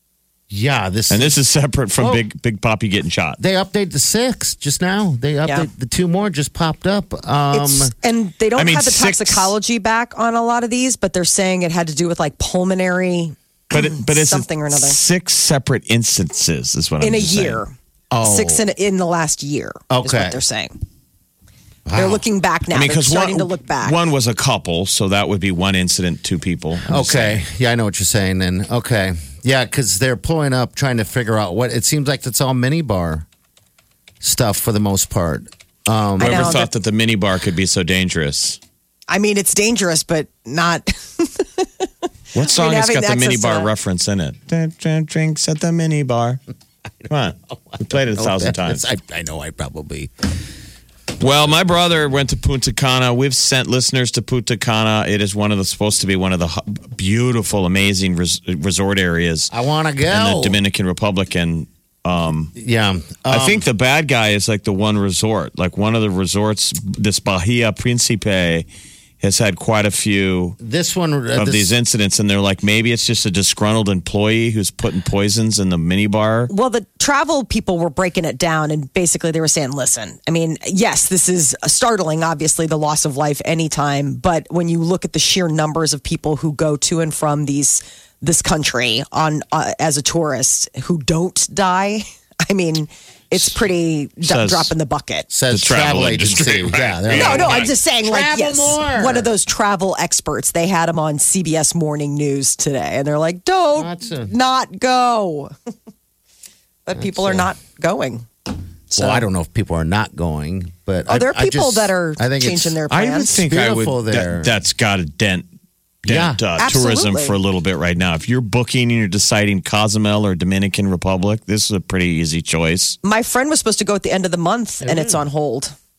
Yeah, this and this is separate from Oh. Big Big Poppy getting shot. they update the six just now. They update Yeah. the two more just popped up. Um It's, and they don't I mean, have the six- toxicology back on a lot of these, but they're saying it had to do with like pulmonary But it, but it's Something or another. Six separate instances is what I'm in a just saying. year. Oh. Six in, in the last year. Is Okay. what they're saying. They're looking back now. I mean, they're because starting one, to look back. one was a couple, so that would be one incident, two people. I'm just saying. Okay. Yeah, I know what you're saying then. Okay. Yeah, because they're pulling up trying to figure out what it seems like it's all minibar stuff for the most part. Um, I Whoever know, thought that the mini bar could be so dangerous. I mean, it's dangerous, but not. What song has got having the access mini to bar that. reference in it? Drink, drink, drinks at the mini bar. Come on. We played it a thousand times. I, I know I probably. Well, my brother went to Punta Cana. We've sent listeners to Punta Cana. It is one of the supposed to be one of the hu- beautiful, amazing res- resort areas I want to in go. the Dominican Republic. And yeah. Um, Um, I think the bad guy is like the one resort, like one of the resorts. This Bahia Principe has had quite a few this one. of these incidents, and they're like, maybe it's just a disgruntled employee who's putting poisons in the minibar. Well, the travel people were breaking it down, and basically they were saying, listen, I mean, yes, this is startling, obviously, the loss of life anytime, but when you look at the sheer numbers of people who go to and from these this country on uh, as a tourist who don't die, I mean, it's pretty d- Says- drop in the bucket. says the travel travel industry, agency. right? Yeah. they're No, like- no, I'm just saying, like, Travel yes, more. one of those travel experts. They had him on CBS Morning News today, and they're like, "Don't Not to- not go," but people are not going. Well, I don't know if people are not going, but Oh, I- there are I people just- that are I think it's- changing their I would plans. think I would. beautiful there. That, that's got a dent. Dent, Yeah. uh, tourism Absolutely. for a little bit right now. If you're booking and you're deciding Cozumel or Dominican Republic, this is a pretty easy choice. My friend was supposed to go at the end of the month, and it's on hold.